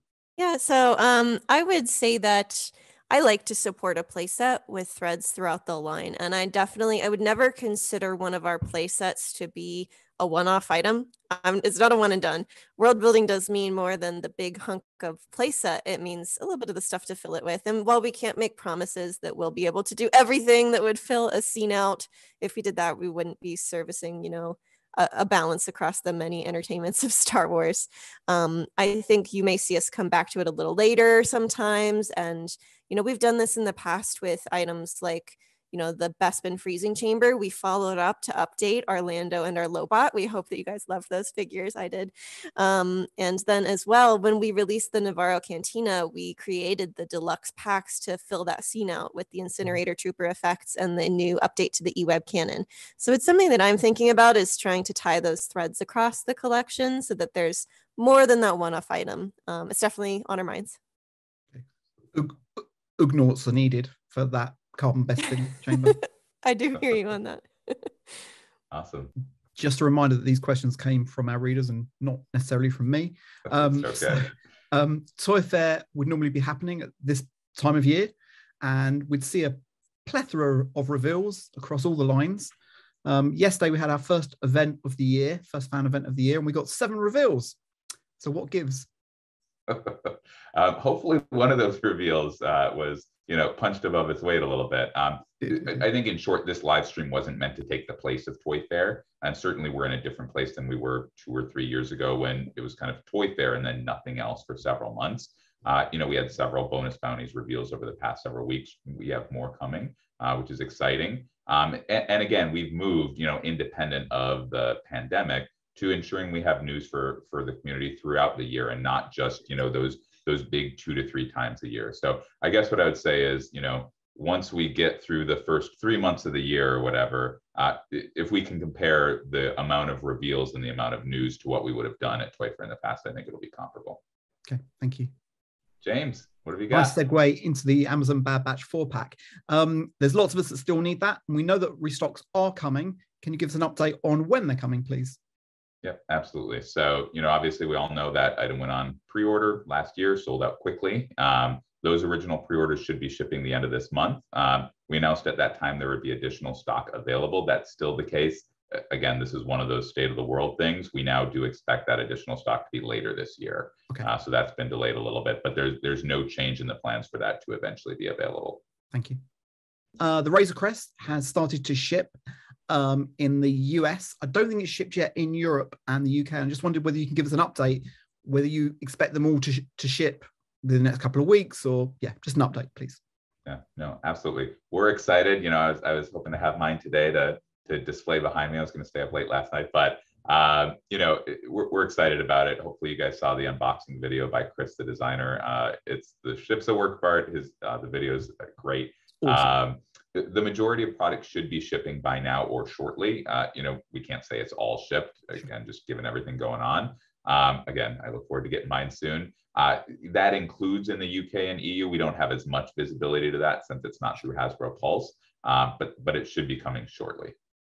Yeah, so um, I would say that I like to support a playset with threads throughout the line. And I definitely, I would never consider one of our playsets to be a one off item. It's not a one and done. World building does mean more than the big hunk of playset. It means a little bit of the stuff to fill it with. And while we can't make promises that we'll be able to do everything that would fill a scene out, if we did that, we wouldn't be servicing, you know, a, a, balance across the many entertainments of Star Wars. Um, I think you may see us come back to it a little later sometimes. And, you know, we've done this in the past with items like you know, the Bespin freezing chamber. We followed up to update our Lando and our Lobot. We hope that you guys love those figures. I did. Um, and then as well, when we released the Nevarro Cantina, we created the deluxe packs to fill that scene out with the mm-hmm. incinerator trooper effects and the new update to the E-Web cannon. So it's something that I'm thinking about is trying to tie those threads across the collection so that there's more than that one-off item. Um, it's definitely on our minds. Ugnaughts are needed for that carbon Bespin chamber. I do hear you on that. awesome. Just a reminder that these questions came from our readers and not necessarily from me. Um, okay. so, um, Toy Fair would normally be happening at this time of year, and we'd see a plethora of reveals across all the lines. Um, yesterday, we had our first event of the year, first fan event of the year, and we got seven reveals. So, what gives? Um, hopefully, one of those reveals uh, was you know, punched above its weight a little bit. Um, I think in short, this live stream wasn't meant to take the place of Toy Fair. And certainly we're in a different place than we were two or three years ago when it was kind of Toy Fair and then nothing else for several months. Uh, you know, we had several bonus bounties reveals over the past several weeks. We have more coming, uh, which is exciting. Um, and, and, again, we've moved, you know, independent of the pandemic to ensuring we have news for for the community throughout the year and not just, you know, those those big two to three times a year. So I guess what I would say is, you know, once we get through the first three months of the year or whatever, uh, if we can compare the amount of reveals and the amount of news to what we would have done at Toy Fair in the past, I think it'll be comparable. Okay, thank you. James, what have you got? Nice segue into the Amazon Bad Batch four pack. Um, there's lots of us that still need that, and we know that restocks are coming. Can you give us an update on when they're coming, please? Yep, absolutely. So, you know, obviously we all know that item went on pre-order last year, sold out quickly. Um, those original pre-orders should be shipping the end of this month. Um, we announced at that time there would be additional stock available. That's still the case. Again, this is one of those state of the world things. We now do expect that additional stock to be later this year. Okay. Uh, so that's been delayed a little bit, but there's there's no change in the plans for that to eventually be available. Thank you. Uh, the Razor Crest has started to ship um, in the US. I don't think it's shipped yet in Europe and the UK. I just wondered whether you can give us an update, whether you expect them all to, sh- to ship within the next couple of weeks or, yeah, just an update, please. Yeah, no, absolutely. We're excited. You know, I was, I was hoping to have mine today to, to display behind me. I was going to stay up late last night, but um, you know, we're, we're excited about it. Hopefully, you guys saw the unboxing video by Chris, the designer. Uh, it's the ship's a work part. His uh, the video is great. Awesome. Um, the, majority of products should be shipping by now or shortly. Uh, you know, we can't say it's all shipped again, just given everything going on. Um, again, I look forward to getting mine soon. Uh, that includes in the UK and EU. We don't have as much visibility to that since it's not through Hasbro Pulse, um, but but it should be coming shortly.